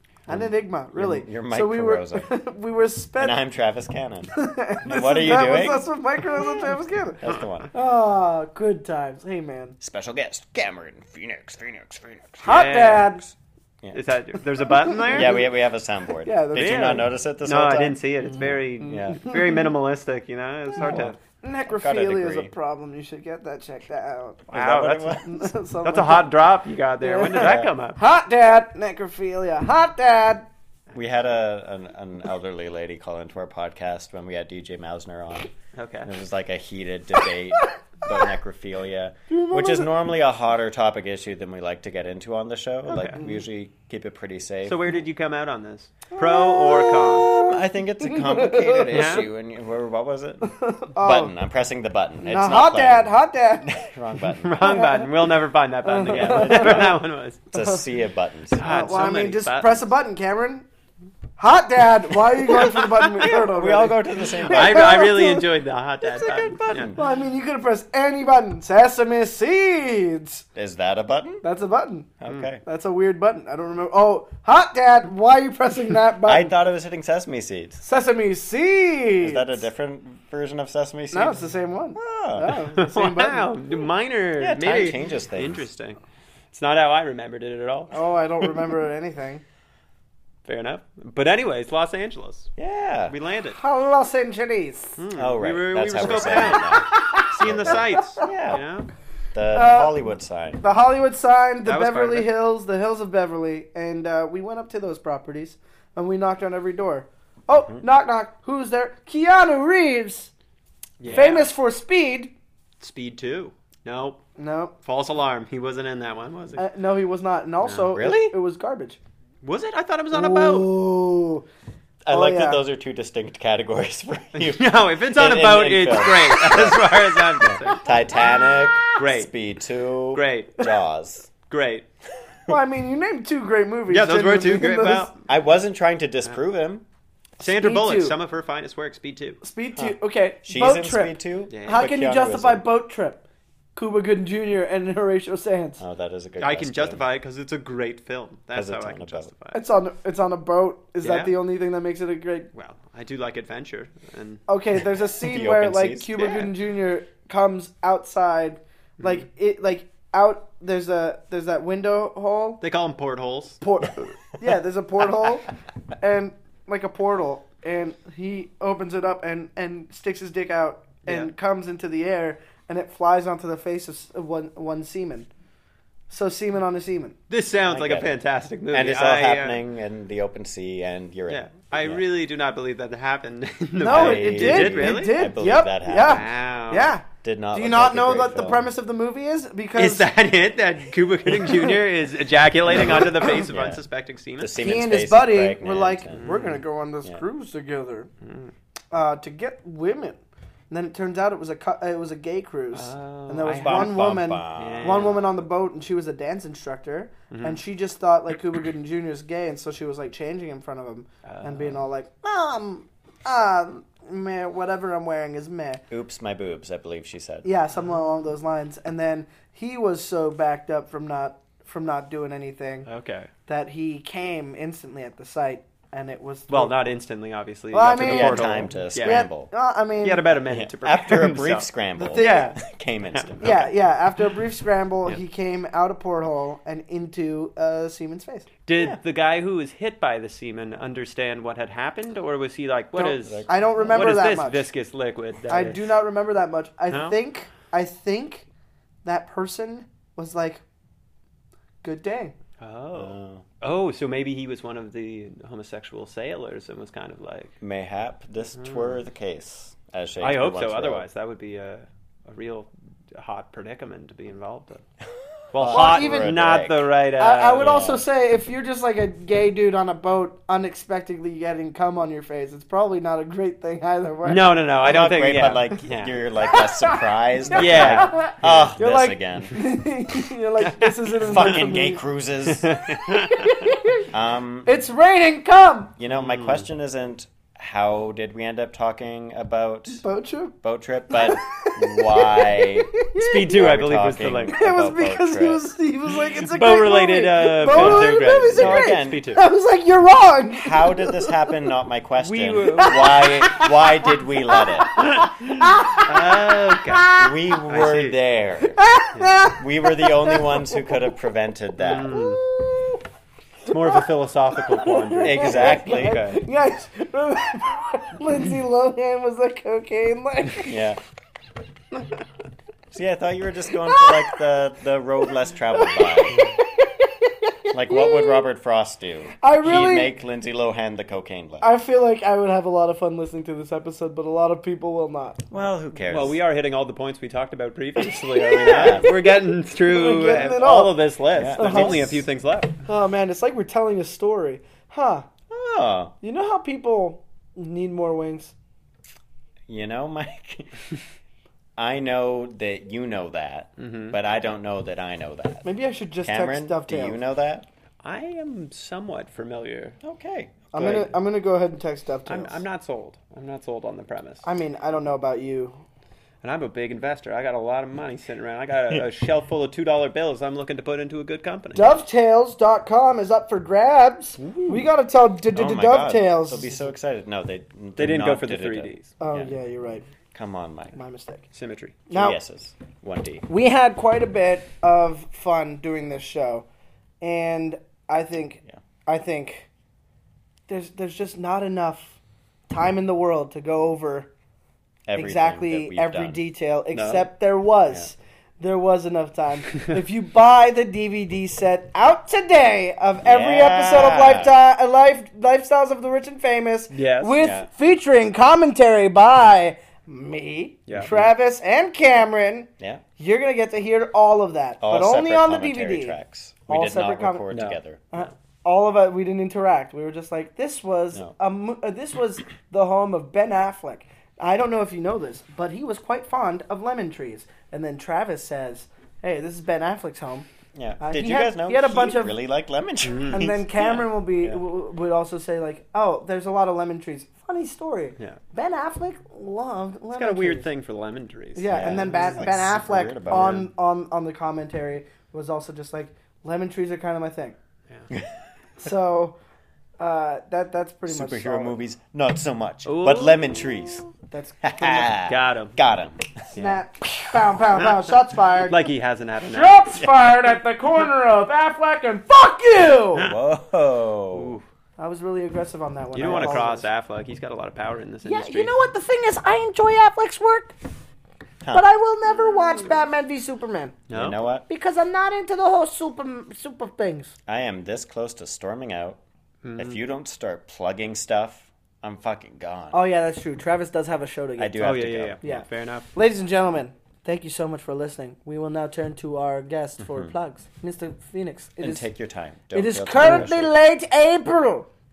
An um, enigma, really. you're Mike so we were Carosa. we were spent. And I'm Travis Cannon. This what are is- you that Was, doing? that's what Mike Carosa and Travis Cannon. That's the one. Oh, good times. Hey, man. Special guest Cameron Phoenix, Phoenix, Phoenix. Hot Yeah. dad. Is that there's a button there? Yeah, we, we have a soundboard. Yeah, Did that's- you not notice it this No, whole I time? didn't see it. Mm. It's very, Yeah. very minimalistic. You know, it's hard to. Necrophilia is a degree. problem. You should get that checked out. Wow, what it that's, was? that's that's a hot drop you got there. When did that Yeah. come up? Hot dad. Necrophilia. Hot dad. We had a an, an elderly lady call into our podcast when we had DJ Mausner on. Okay. It was like a heated debate about necrophilia, which is normally a hotter topic issue than we like to get into on the show. Like we usually keep it pretty safe. Mm-hmm. So where did you come out on this? Pro or con? I think it's a complicated Yeah. Oh. issue. And you- where- what was it? button. I'm pressing the button. It's Now, not hot playing. dad. Hot dad. Wrong button. Wrong button. We'll never find that button again. Yeah. That's what that one was. It's a sea of buttons. well, God, so I mean, many just buttons. press a button, Cameron. Hot dad. Why are you going for the button? We, heard We all go to the same. I, button. I really enjoyed the hot dad button. Well, I mean, you could have pressed any button. Sesame seeds. Is that a button? That's a button. Okay. That's a weird button. I don't remember. Oh, hot dad, why are you pressing that I button? thought it was hitting sesame seeds. Sesame seeds. Is that a different version of sesame seeds? No, it's the same one. Oh. Ah. No, it's the same wow, button. minor. Yeah, time maybe. changes things. Interesting. It's not how I remembered it at all. Oh, I don't remember anything. Fair enough. But anyways, Los Angeles. Yeah. We landed. Hmm. Oh, Los Angeles. Oh right. We were- we That's were how we're scoping saying it now. Seeing the sights. Yeah. You know? The Hollywood sign. The Hollywood sign, the That was part of Beverly it. Hills, the hills of Beverly, and uh, we went up to those properties and we knocked on every door. Oh, Hmm. knock knock. Who's there? Keanu Reeves, Yeah. famous for Speed. Speed 2. No. No, False alarm. He wasn't in that one, was he? uh, no, he was not. And also, Really? it, it was garbage. was it? I thought it was on a boat. Ooh. I like yeah. that those are two distinct categories for you. No, if it's on In- a in- boat, in it's film. great. As far as I'm concerned. Titanic. Great. Speed two. Great. Jaws. Great. Well, I mean, you named two great movies. Yeah, those were two genuinely. great. Well, I wasn't trying to disprove him. Sandra Speed Bullock, two. some of her finest work, Speed 2. Speed two. Okay, She's boat in trip. Speed two. Yeah. How but can you Keanu justify isn't. boat trip? Cuba Gooden Jr. and Horatio Sands. Oh, that is a good. I can question. justify it because it's a great film. That's 'Cause how it's I on can a boat. justify it. It's on. It's on a boat. Is Yeah. that the only thing that makes it a great? Well, I do like adventure, and Okay, there's a scene The where open like seas? Cuba Yeah. Gooden Jr. comes outside, like Mm-hmm. it, like out. There's a there's that window hole. they call them portholes. Port. yeah, there's a porthole, and like a portal. and he opens it up and and sticks his dick out and Yeah. comes into the air and it flies onto the face of s- of one one seaman. So semen on a semen. This sounds like get a it. fantastic movie. And it's all I, uh, happening in the open sea, and you're Yeah, in. I Yeah. really do not believe that happened. in the No, I- it, movie. it It did. did, really? It did. I believe yep. that happened. Yeah. Wow. Yeah. did not. Do you look not like a know great what the film. premise of the movie is? Because Is that it? That Cuba Gooding Jr. is ejaculating onto the face of Yeah. unsuspecting semen? The seaman's he and face his is buddy were pregnant like, and- "We're Mm. gonna go on this Yeah. cruise together uh, to get women." And then it turns out it was a cu- it was a gay cruise, Oh, and there was I Bum, one bum, woman, bum. one woman on the boat, and she was a dance instructor, Mm-hmm. and she just thought like Cuba Gooding Jr. is gay, and so she was like changing in front of him and being Oh. all like, "Um, uh, meh, whatever I'm wearing is meh." Oops, my boobs. I believe she said. Yeah, something along those lines. And then he was so backed up from not from not doing anything Okay. that he came instantly at the site, and it was Well, not instantly, obviously. Well, I Not to the mean- He had portal. time to Yeah. We had- scramble. uh, I mean, He had about a minute to prepare After a brief himself. scramble, yeah, came instantly. yeah, Okay. yeah. After a brief scramble, he came out a porthole and into uh, Seaman's face. Did the guy who was hit by the semen understand what had happened, or was he like, "What Don't- is? I don't remember what is that this much. viscous liquid?" that I is- do not remember that much. I No? think I think that person was like, "Good day." Oh. Oh. Oh, so maybe he was one of the homosexual sailors and was kind of like. Mayhap this twere the case. As Shakespeare Mm. I hope once so. wrote. Otherwise, that would be a, a real hot predicament to be involved in. Well, Well, hot, even- not the right. Uh, I, I would yeah. also say if you're just like a gay dude on a boat, unexpectedly getting cum on your face, it's probably not a great thing either way. No, no, no. I don't Not think. great, yeah. but like yeah. you're like less surprised. like, Yeah. like, oh, You're this like- again. you're like, this isn't enough for me. Fucking gay cruises. um, It's raining cum. you know, my Mm. question isn't how did we end up talking about Boat trip. boat trip, but why? Speed two, are I we believe, was the talking link. It was about boat because he trip? was he was like it's a Boat great related. movie. Uh, Boat films are related great. movies are So great. again, Speed two. I was like, you're wrong. How did this happen? Not my question. We were- Why? Why did we let it? Okay. We were see. there. We were the only ones who could have prevented that. Mm, It's more of a philosophical quandary. Exactly. Okay. Guys, remember when Lindsay Lohan was a cocaine like. Yeah. See, I thought you were just going for like the the road less traveled by. Like, what would Robert Frost do? I really- He'd make Lindsay Lohan the cocaine lady. I feel like I would have a lot of fun listening to this episode, but a lot of people will not. Well, who cares? Well, we are hitting all the points we talked about previously. Are we Yeah. not? We're getting through We're getting uh, it all all. of this list. Yeah. There's Uh-huh. only a few things left. Oh man, it's like we're telling a story, huh? Oh, You know how people need more wings. you know, Mike. I know that you know that, but I don't know that I know that. Maybe I should just text Cameron, Mm-hmm. do dovetails. you know that? I am somewhat familiar. Okay. I'm good. gonna I'm gonna go ahead and text dovetails. I'm, I'm not sold. I'm not sold on the premise. I mean, I don't know about you. And I'm a big investor. I got a lot of money sitting around. I got a, a shelf full of two dollar bills. I'm looking to put into a good company. Dovetails.com is up for grabs. We gotta tell d- d- Oh d- my God, dovetails. They'll be so excited. No, they They didn't go for the three Ds. Oh Yeah. yeah, you're right. Come on, Mike. My mistake. Symmetry. Two Now- yeses, one D. We had quite a bit of fun doing this show, and I think Yeah. I think there's there's just not enough time in the world to go over Everything that exactly we've every done. detail. Except there was. There was enough time. if you buy the DVD set out today of every Yeah. episode of Lifetime, uh, Life Lifestyles of the Rich and Famous, Yes. with Yeah. featuring commentary by me, Yeah. Travis, and Cameron, Yeah. you're gonna get to hear all of that, All but only separate on the commentary DVD. tracks. We All did not separate com- record No. together. Uh, all of it, we didn't interact. We were just like, this was No. a mo- uh, this was the home of Ben Affleck. I don't know if you know this, but he was quite fond of lemon trees. And then Travis says, "Hey, this is Ben Affleck's home." Yeah. Uh, Did he you had- guys know he had a bunch of- Mm-hmm. really liked lemon trees? And then Cameron will be w- would also say like, "Oh, there's a lot of lemon trees." Funny story. Yeah. Ben Affleck loved lemon. It's got a weird trees. thing for lemon trees. Yeah, and then Yeah, Ben, he's, like, ben super weird Affleck about on, it. on on the commentary was also just like lemon trees are kind of my thing. so uh, that that's pretty much Superhero solid. movies, not so much. Ooh. But lemon trees. That's Got him. Got him. snap, pound, pound, pound. Shots fired. Like he hasn't had enough. shots fired at the corner of Affleck and fuck you. Whoa. I was really aggressive on that one. You I don't want to apologize. cross Affleck. He's got a lot of power in this Yeah, industry. you know what? The thing is, I enjoy Affleck's work, but I will never watch Batman v Superman No? You know what? because I'm not into the whole super super things. I am this close to storming out. Mm-hmm. If you don't start plugging stuff, I'm fucking gone. Oh yeah, that's true. Travis does have a show to get. I do to. Oh have yeah, to yeah, go. yeah, Yeah. Fair enough. Ladies and gentlemen, thank you so much for listening. We will now turn to our guest for plugs, Mr. Phoenix. It Mm-hmm. And is- take your time. Don't it is feel too currently pressured. late April.